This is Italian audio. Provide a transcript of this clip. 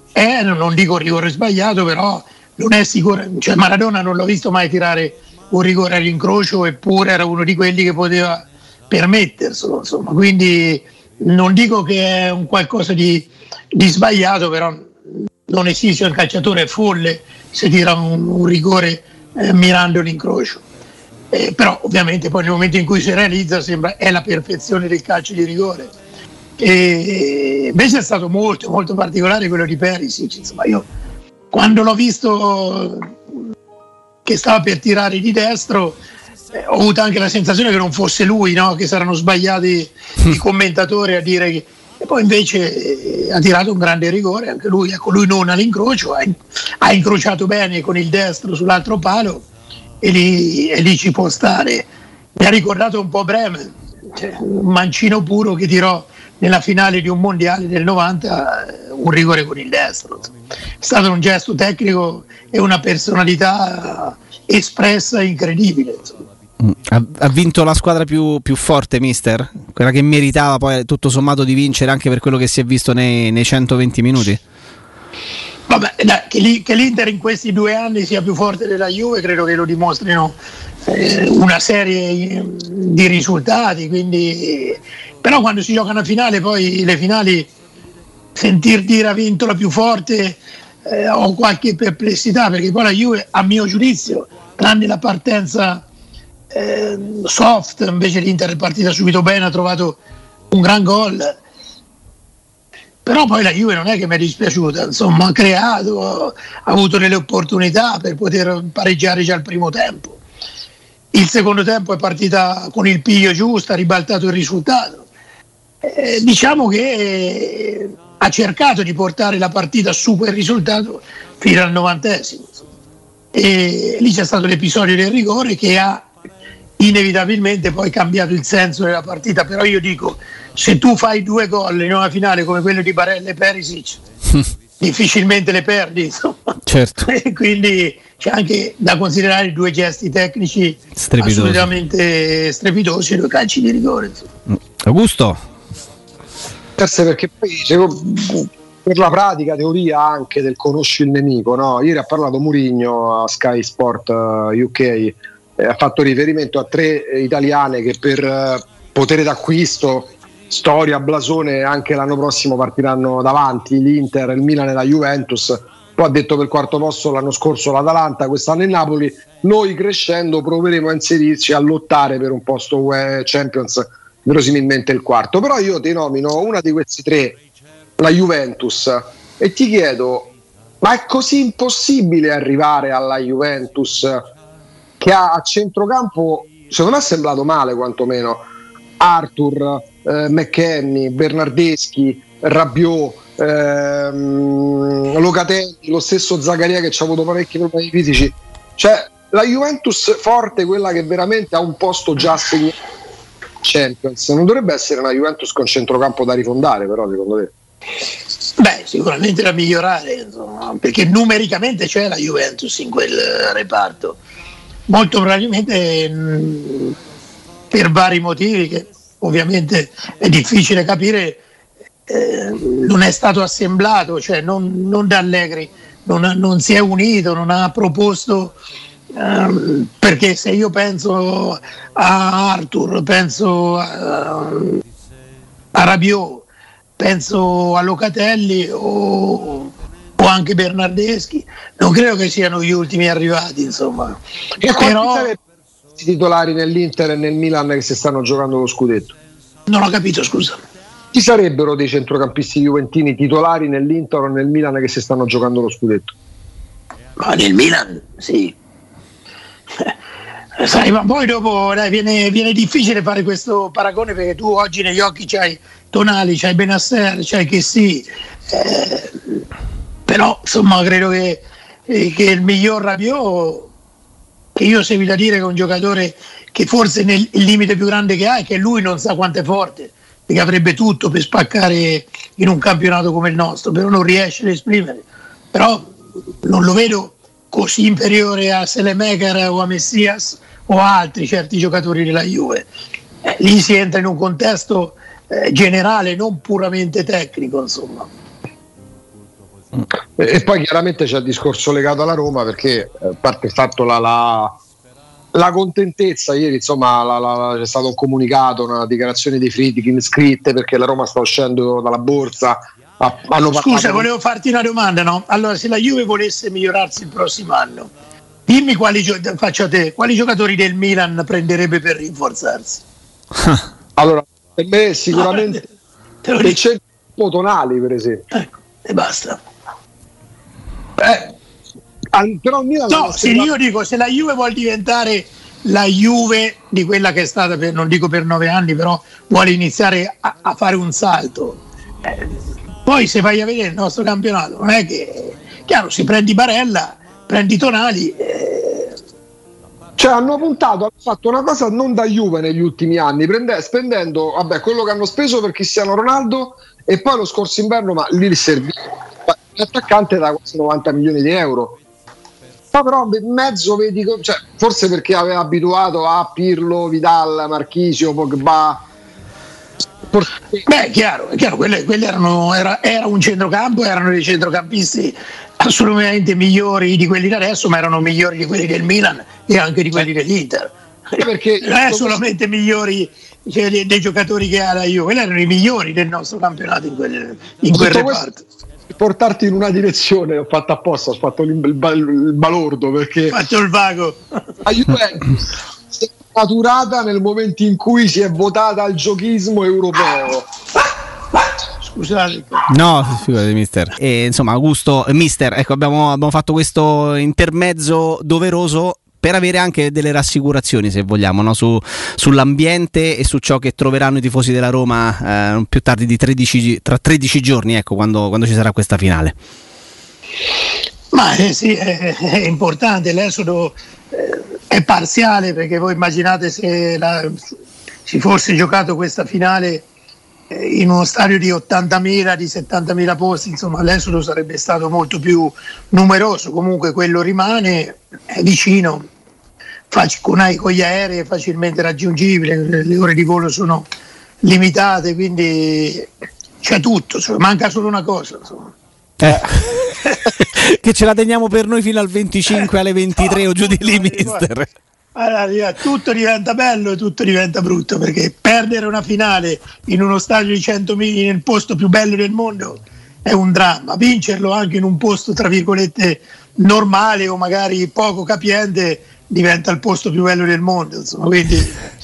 è, non dico rigore sbagliato, però non è sicuro. Cioè Maradona non l'ho visto mai tirare un rigore all'incrocio, eppure era uno di quelli che poteva permetterselo. Insomma. Quindi non dico che è un qualcosa di, di sbagliato, però non esiste un calciatore folle se tira un, un rigore eh, mirando l'incrocio. Eh, però ovviamente poi nel momento in cui si realizza sembra è la perfezione del calcio di rigore. E invece è stato molto molto particolare quello di Perisic, insomma io quando l'ho visto che stava per tirare di destro eh, ho avuto anche la sensazione che non fosse lui, no? che saranno sbagliati i commentatori a dire che poi invece eh, ha tirato un grande rigore, anche lui, ecco, lui non all'incrocio, ha, ha incrociato bene con il destro sull'altro palo e lì, e lì ci può stare. Mi ha ricordato un po' Bremen, cioè, un mancino puro che tirò nella finale di un mondiale del 90 eh, un rigore con il destro. È stato un gesto tecnico e una personalità espressa incredibile. Insomma. Ha, vinto la squadra più, più, forte, mister? Quella che meritava poi tutto sommato di vincere anche per quello che si è visto nei, nei 120 minuti? Vabbè, dai, che, che, l'Inter in questi due anni sia più forte della Juve credo che lo dimostrino eh, una serie di risultati, quindi... però quando si gioca una finale poi le finali sentir dire ha vinto la più forte eh, ho qualche perplessità perché poi la Juve a mio giudizio tranne la partenza eh, soft, invece l'Inter è partita subito bene, ha trovato un gran gol. Però poi la Juve non è che mi è dispiaciuta, insomma ha creato, ha avuto delle opportunità per poter pareggiare già al primo tempo. Il secondo tempo è partita con il piglio giusto, ha ribaltato il risultato. Eh, diciamo che ha cercato di portare la partita su quel risultato fino al novantesimo. E lì c'è stato l'episodio del rigore che ha inevitabilmente poi cambiato il senso della partita, però io dico, se tu fai due gol in una finale come quello di Barella e Perisic, difficilmente le perdi, insomma. Certo. E quindi c'è anche da considerare due gesti tecnici strepitosi. assolutamente strepitosi due calci di rigore. Insomma. Mm. Augusto? Forse perché poi per la pratica teoria anche del conosci il nemico, no? Ieri ha parlato Murigno a Sky Sport UK eh, eh, ha fatto riferimento a tre eh, italiane che per eh, potere d'acquisto, storia, blasone, anche l'anno prossimo partiranno davanti, l'Inter, il Milan e la Juventus. Poi ha detto per quarto posto l'anno scorso l'Atalanta, quest'anno il Napoli noi crescendo proveremo a inserirci, a lottare per un posto UE Champions, verosimilmente il quarto. Però io ti nomino una di questi tre, la Juventus, e ti chiedo, ma è così impossibile arrivare alla Juventus che ha a centrocampo, secondo me è sembrato male quantomeno, Arthur, eh, McKenny, Bernardeschi, Rabiot, ehm, Locatelli, lo stesso Zaccaria che ci ha avuto parecchi problemi fisici. Cioè, la Juventus forte, quella che veramente ha un posto già assegnato Champions, non dovrebbe essere una Juventus con centrocampo da rifondare, però secondo te? Beh, sicuramente da migliorare, insomma, perché numericamente c'è la Juventus in quel reparto. Molto probabilmente mh, per vari motivi che ovviamente è difficile capire, eh, non è stato assemblato, cioè non, non da Allegri, non, non, si è unito, non ha proposto, ehm, perché se io penso a Arthur, penso a, a Rabiot, penso a Locatelli o, anche Bernardeschi, non credo che siano gli ultimi arrivati, insomma. E Però, titolari nell'Inter e nel Milan che si stanno giocando lo scudetto. Non ho capito, scusa. Ci sarebbero dei centrocampisti juventini titolari nell'Inter o nel Milan che si stanno giocando lo scudetto? Ma nel Milan, sì. Sai, ma poi dopo dai, viene, viene, difficile fare questo paragone perché tu oggi negli occhi c'hai Tonali, c'hai Benasser, c'hai che sì. Eh, però insomma credo che, eh, che il miglior Rabiot che io seguito a dire che è un giocatore che forse nel, il limite più grande che ha è che lui non sa quanto è forte, perché avrebbe tutto per spaccare in un campionato come il nostro, però non riesce ad esprimere. Però non lo vedo così inferiore a Selemaker o a Messias o a altri certi giocatori della Juve. Eh, lì si entra in un contesto eh, generale, non puramente tecnico, insomma. E poi chiaramente c'è il discorso legato alla Roma perché eh, a parte il fatto la, la, la contentezza, ieri insomma la, la, c'è stato un comunicato, una dichiarazione dei Friedkin scritte perché la Roma sta uscendo dalla borsa. Hanno Scusa, volevo farti una domanda, no? Allora, se la Juve volesse migliorarsi il prossimo anno, dimmi quali, faccio a te, quali giocatori del Milan prenderebbe per rinforzarsi? allora, per me sicuramente no, il centro Tonali, per esempio. Ecco, e basta. Eh, però no, se io dico se la Juve vuole diventare la Juve di quella che è stata per, non dico per nove anni però vuole iniziare a, a fare un salto eh, poi se vai a vedere il nostro campionato non è che chiaro si prendi Barella prendi Tonali eh. cioè hanno puntato hanno fatto una cosa non da Juve negli ultimi anni prende, spendendo vabbè, quello che hanno speso per Cristiano Ronaldo e poi lo scorso inverno ma lì il servizio l'attaccante da quasi 90 milioni di euro. Ma però in mezzo vedi, cioè, forse perché aveva abituato a Pirlo, Vidal, Marchisio, Pogba. Beh, è chiaro, è chiaro quelli, quelli erano, era, era, un centrocampo, erano dei centrocampisti assolutamente migliori di quelli di adesso, ma erano migliori di quelli del Milan e anche di quelli dell'Inter. Perché non è solamente migliori cioè, dei, dei, giocatori che ha la Juve, quelli erano i migliori del nostro campionato in quel, in quel reparto. Questo, portarti in una direzione, ho fatto apposta, ho fatto il, il, il balordo perché... Faccio il vago. La Juventus si è maturata nel momento in cui si è votata al giochismo europeo. Scusate. No, figurati, mister. E, insomma, Augusto, mister, ecco, abbiamo, abbiamo fatto questo intermezzo doveroso per avere anche delle rassicurazioni, se vogliamo, no? Su, sull'ambiente e su ciò che troveranno i tifosi della Roma eh, più tardi di 13, tra 13 giorni, ecco, quando, quando ci sarà questa finale. Ma eh, sì, è, è, importante, l'esodo eh, è parziale perché voi immaginate se la, si fosse giocato questa finale eh, in uno stadio di 80.000, di 70.000 posti, insomma l'esodo sarebbe stato molto più numeroso, comunque quello rimane, è vicino, con, con gli aerei è facilmente raggiungibile, le ore di volo sono limitate, quindi c'è tutto, manca solo una cosa. Eh. che ce la teniamo per noi fino al 25 alle 23 o giù di lì, mister. Allora, tutto diventa bello e tutto diventa brutto perché perdere una finale in uno stadio di 100.000 nel posto più bello del mondo è un dramma. Vincerlo anche in un posto tra virgolette normale o magari poco capiente diventa il posto più bello del mondo, insomma, quindi